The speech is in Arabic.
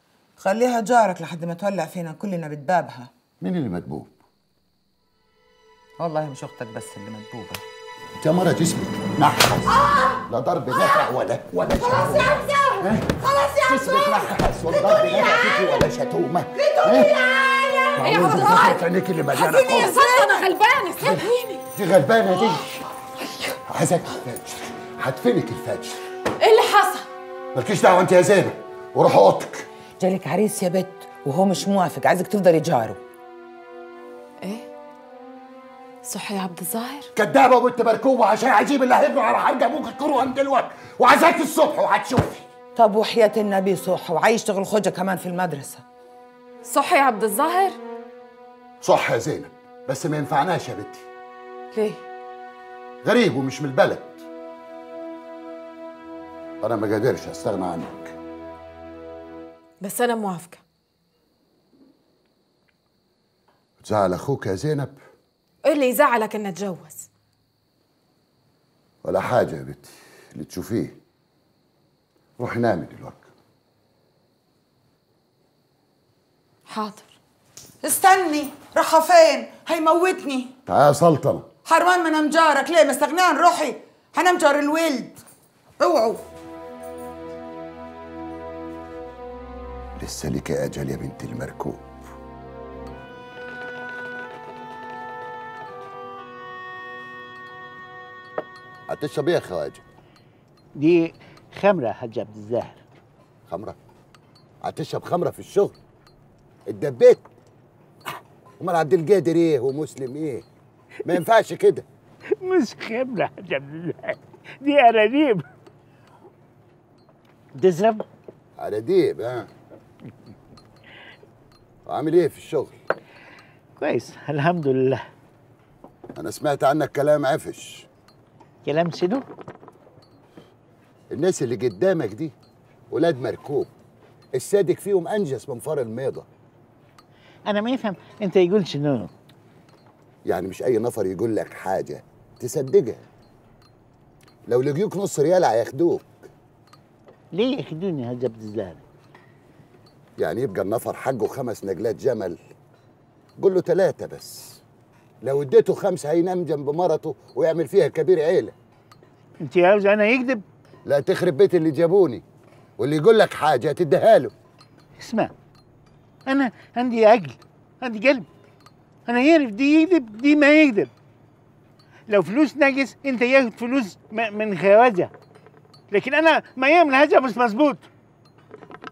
خليها جارك لحد ما تولع فينا كلنا بتبابها مين اللي مدبوب؟ والله مش أختك بس اللي مدبوبه أنت يا مرة جسمك نحس لا ضرب نفع ولا ولا خلاص يا حمزة خلاص يا حمزة جسمك نحس ولا ضرب نفع فيكي ولا تقولي معايا؟ يا عينيك اللي مليانة قوة غلبانة سيبيني دي غلبانة دي. عايزك الفجر هدفنك الفجر إيه اللي حصل؟ مالكيش دعوة أنت يا زينب. وروح أوضتك. جالك عريس يا بت وهو مش موافق. عايزك تفضلي جاره إيه صح يا عبد الظاهر؟ كدابة وانت مركوبه عشان عجيب اللي هيجروا على حرج أبوك الكروهن دلوقتي وعايزاك الصبح وهتشوفي طب وحياة النبي صح وعايشتغل خوجة كمان في المدرسة. صح يا عبد الظاهر؟ صح يا زينب بس ما ينفعناش يا بنتي. ليه؟ غريب ومش من البلد. أنا ما قادرش أستغنى عنك. بس أنا موافقة. تزعل أخوك يا زينب؟ إيه اللي يزعلك ان اتجوز ولا حاجة يا بنتي اللي تشوفيه. روحي نامي دلوقتي. حاضر. استني راحة فين؟ هيموتني تعال يا سلطنه حرمان من أمجارك. ليه مستغنيان؟ روحي. هنمجر الولد. اوعوا. لسه لك أجل يا بنت المركوب. هتشرب إيه يا خواجه. دي خمرة يا حاج عبد الزاهر خمره هتشرب خمرة في الشغل. اتدبيت أمال عبد القادر إيه ومسلم إيه؟ ما ينفعش كده. مش خمرة يا عبد الزاهر دي أنانيب تشرب على ديب ها. عامل إيه في الشغل؟ كويس الحمد لله. أنا سمعت عنك كلام عفش. كلام شنو؟ الناس اللي قدامك دي ولاد مركوب. الصادق فيهم أنجس من فار الميضة. أنا ما يفهم. أنت يقول شنو؟ يعني مش أي نفر يقول لك حاجة تصدقها لو لقيوك نص ريال هياخدوك. ليه ياخدوني يا حاج عبد الزاهر؟ يعني يبقى النفر حقه خمس نجلات جمل. قول له ثلاثة بس. لو اديته خمسة هينام جنب مرته ويعمل فيها كبير عيلة. أنت عاوز أنا يكذب؟ لا تخرب بيت اللي جابوني. واللي يقول لك حاجة تديها له. اسمع أنا عندي عقل عندي قلب. أنا يعرف دي يكذب دي ما يكذب. لو فلوس ناقص أنت ياخد فلوس من خواجة. لكن أنا ما يعمل حاجة مش مظبوط.